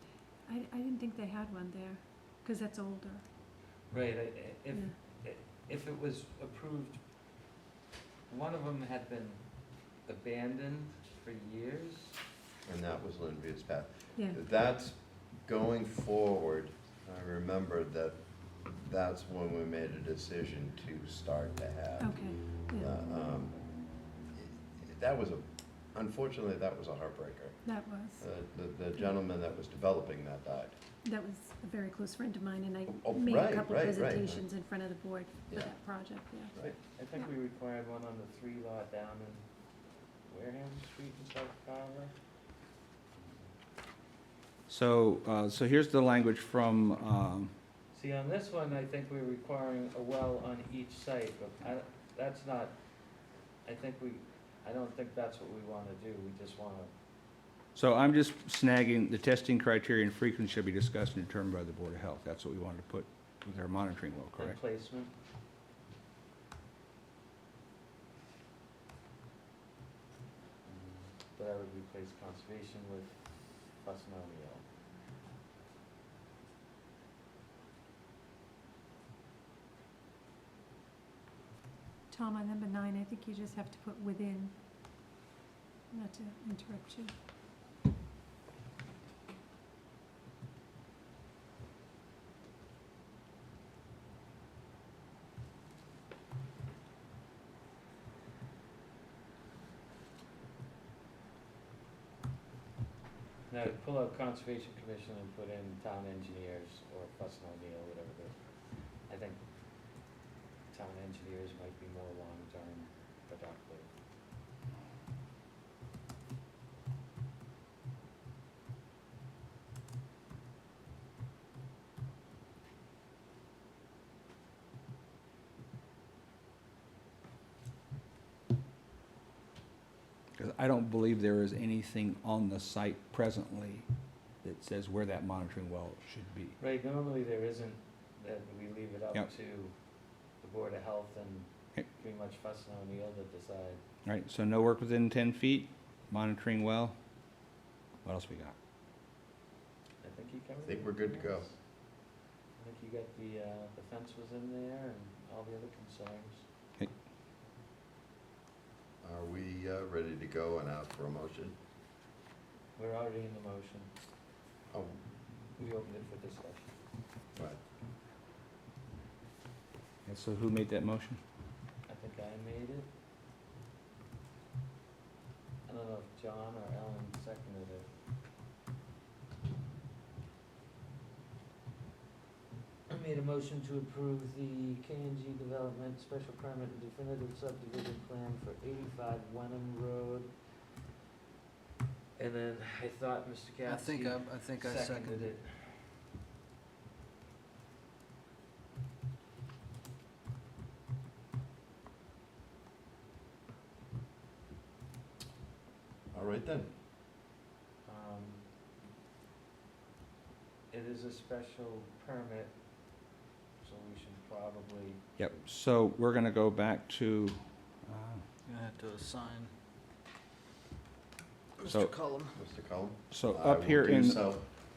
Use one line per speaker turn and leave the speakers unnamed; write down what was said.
I didn't think they had one there, because that's older.
Right, I- I- if,
Yeah.
if it was approved, one of them had been abandoned for years.
and that was Lynn View's path.
Yeah,
That's going forward, I remember that that's when we made a decision to start to have.
okay, yeah,
uh, um, it- That was a, unfortunately, that was a heartbreaker.
that was,
The- The, the gentleman that was developing that died.
that was a very close friend of mine, and I
Oh,
made a
right,
couple
right, right, right.
presentations in front of the board for
Yeah.
that project, yeah.
Right.
I think we required one on the three lot down in Wareham Street in South Carolina.
So, uh, so here's the language from, um,
See, on this one, I think we're requiring a well on each site, but I, that's not, I think we, I don't think that's what we wanna do, we just wanna,
so I'm just snagging, the testing criteria and frequency should be discussed and determined by the Board of Health. That's what we wanted to put with our monitoring well,
and
correct?
placement. But I would replace conservation with Fusnellial.
Tom, on number nine, I think you just have to put within, not to interrupt you.
Now, pull out Conservation Commission and put in town engineers or Fusnellial, whatever the, I think town engineers might be more long-term productive.
Because I don't believe there is anything on the site presently that says where that monitoring well should be.
Right, normally there isn't, that we leave it up
Yep.
to the Board of Health and
Okay.
pretty much Fuss and O'Neill to decide.
All Right, so no work within ten feet, monitoring well. What else we got?
I think you covered.
I think we're good to go.
everything else. I think you got the, uh, the fence was in there and all the other concerns.
Are we uh, ready to go and out for a motion?
We're already in the motion.
Oh,
We opened it for discussion.
right.
And so who made that motion?
I think I made it. I don't know if John or Ellen seconded it. I made a motion to approve the K and G Development Special Permit and Definitive Subdivision Plan for eighty-five Wenham Road. And then I thought Mr. Gasky.
I think I, I think I seconded it.
All right then.
Um, It is a special permit, so we should probably
Yep, so we're gonna go back to, uh,
You have to assign.
So-
Mr. Cullum.
Mr. Cullen?
so
I
up
will
here
do
in,
so.